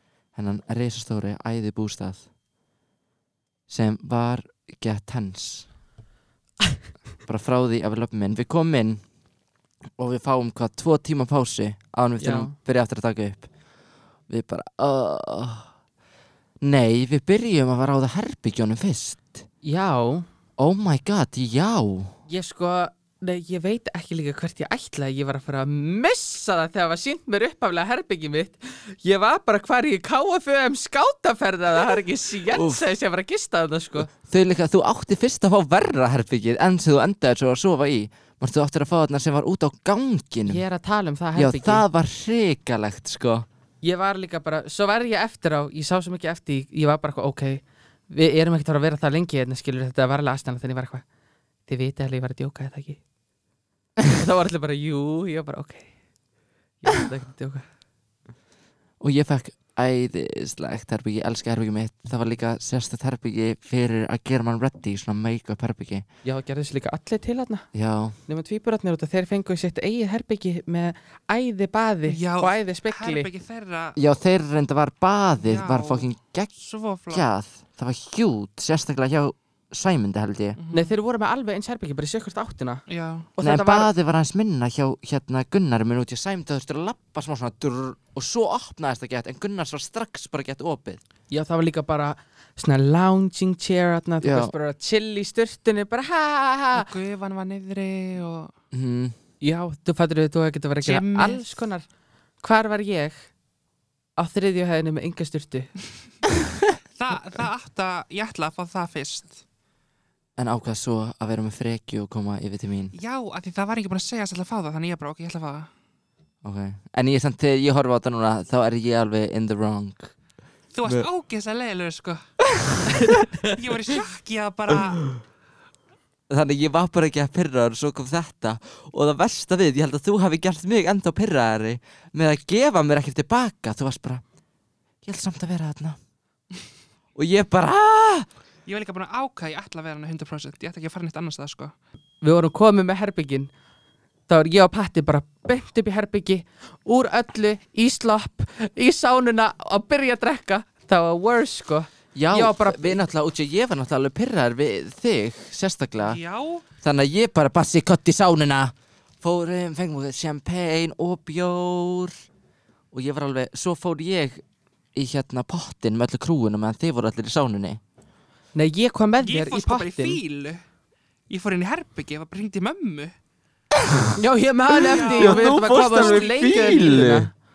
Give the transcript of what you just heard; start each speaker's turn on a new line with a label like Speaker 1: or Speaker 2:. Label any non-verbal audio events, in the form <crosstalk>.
Speaker 1: hennan reisastóri æði bústæð, sem var gett tens. Bara frá því að við löfum inn. Við komum inn og við fáum hvað, tvo tíma pási án við
Speaker 2: Já.
Speaker 1: þurfum að byrja aftur að taka upp. Við bara, oh. Nei, við byrjum að fara á það herbyggjónum fyrst.
Speaker 2: Já,
Speaker 1: Oh my god, já.
Speaker 2: Ég sko, nei, ég veit ekki líka hvert ég ætlaði, ég var að fara að missa það þegar það var sínt mér uppaflega herbyggið mitt. Ég var bara hvar ég KFUM skátaferða það, það er
Speaker 1: <laughs>
Speaker 2: ekki
Speaker 1: Úff.
Speaker 2: sjens að ég var að gista þarna sko.
Speaker 1: Þau líka, þú átti fyrst að fá verra herbyggið enn sem þú endaði svo að sofa í Marstu þú áttir að fá þarna sem var út á ganginum
Speaker 2: Ég er að tala um það
Speaker 1: Já,
Speaker 2: herbyggið.
Speaker 1: það var hrikalegt, sko
Speaker 2: Ég var líka bara, svo var ég eftir á, ég sá svo mikið eftir, í- ég var bara eitthvað, ok, við erum ekkert að fara að vera það lengi hérna, skilur þetta var alveg aðstæðan, þannig ég var eitthvað, þið vitið alveg ég var að djóka þetta ekki. Og það var allir bara, jú, ég var bara, ok, ég var þetta ekki að djóka.
Speaker 1: Og ég fekk æðislegt herbyggi, elska herbyggi mitt Það var líka sérstætt herbyggi fyrir að gera mann ready, svona make-up herbyggi
Speaker 2: Já, gerðist líka allir til þarna.
Speaker 1: Já,
Speaker 2: nema tvíburarnir út að þeir fengu sitt eigið herbyggi með æði baði
Speaker 3: Já,
Speaker 2: og æði spekli
Speaker 3: Herbyggi þeirra
Speaker 1: já þeir reynda var baðið,
Speaker 3: Já.
Speaker 1: var fokkin
Speaker 3: svo flott
Speaker 1: geggjað Það var hjút, sérstaklega hjá Sæmundi held ég
Speaker 3: Mhm.
Speaker 2: Nei, þeir voru með alveg eins herbyggi, bara í sjökkvart áttina
Speaker 3: Já,
Speaker 2: og
Speaker 1: Nei,
Speaker 2: þetta var,
Speaker 1: baðið var aðeins minna hjá hérna Gunnar minn út í Sæmundi þú þurftur að lappa smá svona drr, og svo opnaðist það gett en Gunnars var strax bara gett opið
Speaker 2: já það var líka bara svona lounging chair atna, þú
Speaker 1: Já.
Speaker 2: veist bara að chill í sturtunni bara ha ha ha
Speaker 3: og gufan var niðri og
Speaker 1: mm.
Speaker 2: Já, þú fattur þau, þú getur verið að
Speaker 3: Gymmið.
Speaker 2: gera alls konar Hvar var ég? Á þriðju hefðinu með enga sturtu
Speaker 3: Það, það átt að, ég ætla að fá það fyrst
Speaker 1: en ákvað svo að vera með freki og koma yfir til mín
Speaker 3: Já, af því það var ekki búin að segja að ætla að fá það Þannig ég bara, ok, ég ætla að fá það
Speaker 1: okay. en ég samt þegar ég horfa á þetta núna þá er ég alveg in the wrong
Speaker 3: Þú varst
Speaker 1: Nei.
Speaker 3: ágeðslega leiðilegur, sko Ég var í sjokki að bara
Speaker 1: þannig ég var bara ekki að pyrra og svo kom þetta og það versta við, ég held að þú hafi gert mig enda á pyrraðari með að gefa mér ekkert tilbaka þú varst bara, ég held samt að vera
Speaker 2: <laughs>
Speaker 1: þarna og ég bara "Ah!"
Speaker 3: Ég var líka búin að ákvæða, ég ætla að vera hana 100%. Ég ætla ekki að fara neitt annars það, sko.
Speaker 2: við vorum komið með herbyggin þá er ég og Patti bara beint upp í herbyggi úr öllu, í slopp í sánuna og byrja að drekka það var worse sko
Speaker 1: já,
Speaker 2: Ég var bara-
Speaker 1: við náttúrulega, útjá, ég var náttúrulega alveg pyrraðar við þig, sérstaklega
Speaker 3: Já,
Speaker 1: þannig að ég bara bassi kött í sánuna fórum, fengum við champagne og bjór og ég var alveg, svo fór ég í hérna pottin með öllu krúunum meðan þið voru allir í sánunni
Speaker 2: nei ég kom með
Speaker 3: ég
Speaker 2: þér í
Speaker 3: fór sko bara í
Speaker 2: pottin
Speaker 3: fílu. Ég fór inn í herbyggi, ég var bara hringt í mömmu.
Speaker 2: já ég er með hann eftir
Speaker 1: Já,
Speaker 2: og við
Speaker 1: þú
Speaker 2: erum að
Speaker 1: fórst
Speaker 2: koma
Speaker 1: alveg í
Speaker 2: lengra í
Speaker 1: fýlu.
Speaker 2: fýluna.